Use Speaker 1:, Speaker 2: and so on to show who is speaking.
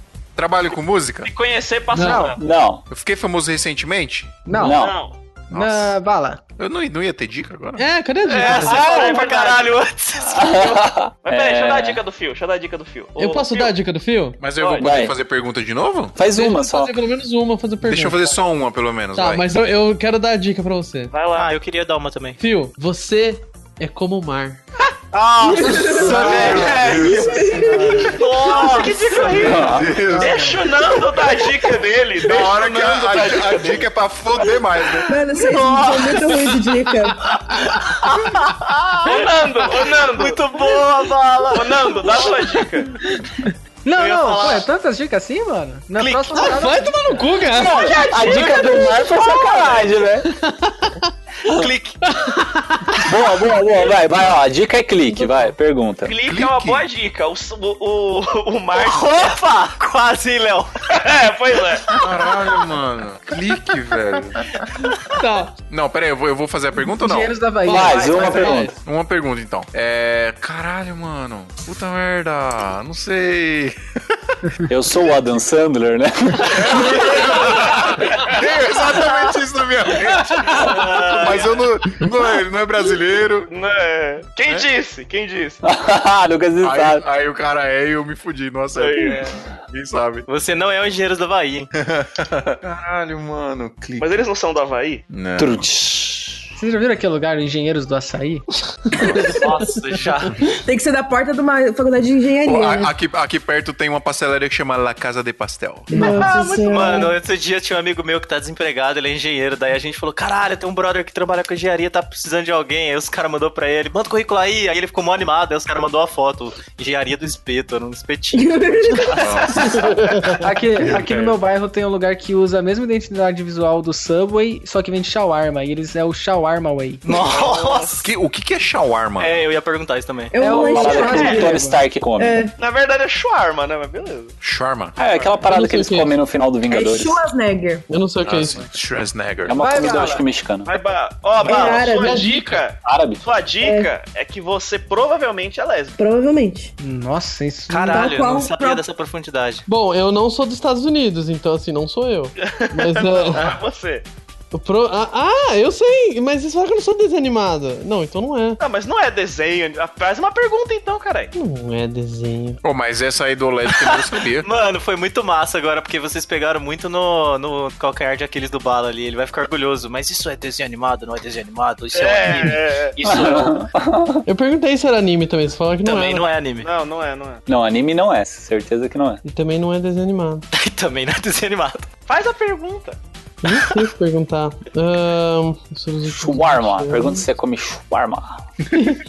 Speaker 1: trabalho com música.
Speaker 2: Se conhecer, passa
Speaker 3: Não.
Speaker 2: o contato.
Speaker 4: Não.
Speaker 1: Eu fiquei famoso recentemente.
Speaker 5: Não.
Speaker 4: Não.
Speaker 2: Não.
Speaker 5: Na bala.
Speaker 1: Eu não, não ia ter dica agora?
Speaker 3: É, cadê a dica?
Speaker 2: É, você falou pra caralho antes. Mas peraí, deixa eu dar a
Speaker 4: É.
Speaker 2: dica do fio, deixa eu dar a dica do fio.
Speaker 3: Eu
Speaker 2: Ô,
Speaker 3: posso
Speaker 2: Fio,
Speaker 3: dar a dica do fio?
Speaker 1: Mas eu vou
Speaker 2: Vai.
Speaker 1: poder
Speaker 4: Vai.
Speaker 1: fazer pergunta de novo?
Speaker 4: Faz
Speaker 3: Deixa
Speaker 4: uma
Speaker 3: eu
Speaker 4: só.
Speaker 3: fazer pelo menos uma, fazer pergunta.
Speaker 1: Deixa eu fazer só uma, pelo menos.
Speaker 3: Tá,
Speaker 1: vai.
Speaker 3: mas eu, eu quero dar a dica pra você.
Speaker 2: Vai lá.
Speaker 6: Ah, eu queria dar uma também.
Speaker 3: Fio, você é como o mar.
Speaker 2: Nossa, que dica horrível. Deixa o Nando dar a dica dele.
Speaker 1: Da
Speaker 2: Deixa
Speaker 1: hora
Speaker 2: o
Speaker 1: É que a,
Speaker 2: Nando
Speaker 1: a-
Speaker 2: dar a
Speaker 1: a
Speaker 2: dica dele.
Speaker 1: dica é pra foder mais, né?
Speaker 7: Mano, vocês são muito ruins de dica.
Speaker 2: Ô, Nando, ô, Nando. Muito boa, bala. Ô, Nando, dá sua dica.
Speaker 5: Não,
Speaker 2: ia
Speaker 5: não.
Speaker 2: falar-
Speaker 5: Pô, é tantas dicas assim, mano? Na
Speaker 2: Clique.
Speaker 5: próxima rodada-
Speaker 3: Vai tomar no cu, cara.
Speaker 4: A dica do mar foi sacanagem, né?
Speaker 2: Clique.
Speaker 4: Boa, boa, boa. Vai, vai, ó. A dica é clique, vai. Pergunta.
Speaker 2: Clique é uma boa dica. O, s- o, o, o Marcos...
Speaker 6: Opa! Quase, hein, Léo.
Speaker 2: É, pois é.
Speaker 1: Caralho, mano. Clique, velho.
Speaker 3: Tá.
Speaker 1: Não, pera aí, eu vou, eu vou fazer a pergunta ou não?
Speaker 5: Engenheiros da Bahia.
Speaker 4: Mais
Speaker 5: Vai,
Speaker 4: uma
Speaker 5: vai, vai.
Speaker 4: pergunta.
Speaker 1: Uma pergunta, então. É. Caralho, mano. Puta merda. Não sei.
Speaker 4: Eu sou o Adam Sandler, né?
Speaker 1: Veio exatamente isso na minha mente. Mas eu não. não é- ele não é brasileiro.
Speaker 2: Né? Quem disse? Quem disse?
Speaker 4: Lucas não
Speaker 1: Aí,
Speaker 4: Ah, sabe.
Speaker 1: aí o cara é e eu me fudi, não acerto.
Speaker 2: É.
Speaker 1: Quem sabe?
Speaker 6: Você não é o Engenheiros da Bahia. hein?
Speaker 1: Caralho, mano. Clique.
Speaker 2: Mas eles não são do Havaí?
Speaker 1: Não.
Speaker 4: Trutch.
Speaker 5: Vocês já viram aquele lugar, Engenheiros do Açaí?
Speaker 6: Nossa, já.
Speaker 7: Tem que ser da porta de uma faculdade de engenharia.
Speaker 1: Pô,
Speaker 4: Ah,
Speaker 7: né?
Speaker 1: a- aqui, aqui perto tem uma pastelaria que chama La Casa de Pastel.
Speaker 4: ah,
Speaker 7: Nossa senhora.
Speaker 6: Ah, Mano, outro dia tinha um amigo meu que tá desempregado, ele é engenheiro. Daí a gente falou: caralho, tem um brother que trabalha com engenharia, tá precisando de alguém. Aí os caras mandou pra ele: manda o currículo aí. Aí ele ficou mó animado. Aí os caras mandou a foto: engenharia do espeto, era um espetinho.
Speaker 5: Aqui, aqui no meu bairro tem um lugar que usa a mesma identidade visual do Subway, só que vende shawarma. E eles é o Shawarma Way.
Speaker 6: Nossa!
Speaker 1: Que- o que, que é shawarma?
Speaker 6: É, eu ia perguntar isso também.
Speaker 7: é
Speaker 5: é
Speaker 7: um
Speaker 5: o-
Speaker 7: lanche
Speaker 4: Parada
Speaker 5: churrasco,
Speaker 4: que o
Speaker 5: Diego.
Speaker 4: Tony Stark come. É,
Speaker 2: Na verdade é shawarma, né? Mas beleza.
Speaker 1: Shawarma.
Speaker 4: aquela parada que
Speaker 3: sei o
Speaker 4: eles
Speaker 3: que é.
Speaker 4: comem no final do
Speaker 7: É
Speaker 4: Vingadores.
Speaker 7: Schwarzenegger.
Speaker 3: Eu não sei o que é isso.
Speaker 1: Schwarzenegger.
Speaker 4: É uma
Speaker 5: Vai,
Speaker 4: comida, eu
Speaker 5: Bala.
Speaker 4: acho que mexicana.
Speaker 2: Vai, Ba. Ó, Bala,
Speaker 7: árabe.
Speaker 2: sua dica.
Speaker 4: Árabe.
Speaker 2: Sua dica é. que você provavelmente é lésbica.
Speaker 7: Provavelmente.
Speaker 5: Nossa, isso.
Speaker 6: Caralho, eu
Speaker 7: qual
Speaker 6: não
Speaker 7: o
Speaker 6: sabia
Speaker 7: próprio-
Speaker 6: dessa profundidade.
Speaker 3: Bom, eu não sou dos Estados Unidos, então assim, não sou eu. Mas é,
Speaker 2: Ah, você.
Speaker 3: o pro- ah, ah, eu sei, mas isso fala que eu não sou desanimada. Não, então não é.
Speaker 2: Ah, mas não é desenho. Faz uma pergunta então, caralho.
Speaker 3: Não é desenho.
Speaker 1: Oh, mas essa aí do LED que eu não sabia.
Speaker 6: Mano, foi muito massa agora, porque vocês pegaram muito no, no calcanhar de Aquiles do Bala ali. Ele vai ficar orgulhoso. Mas isso é desenho animado, não é desenho animado? Isso é, um anime.
Speaker 2: É, é.
Speaker 6: Isso é um-
Speaker 3: Eu perguntei se era anime também, você falou que
Speaker 6: também
Speaker 3: não
Speaker 6: não
Speaker 3: é.
Speaker 6: é anime.
Speaker 2: Não, não é, não é.
Speaker 4: Não, anime não é, certeza que não é.
Speaker 3: E também não é desenho animado.
Speaker 6: também não é desenho animado.
Speaker 2: Faz a pergunta.
Speaker 3: Não sei o que perguntar. Ahn, sobre os-
Speaker 4: Shawarma. Pergunta se você come shawarma.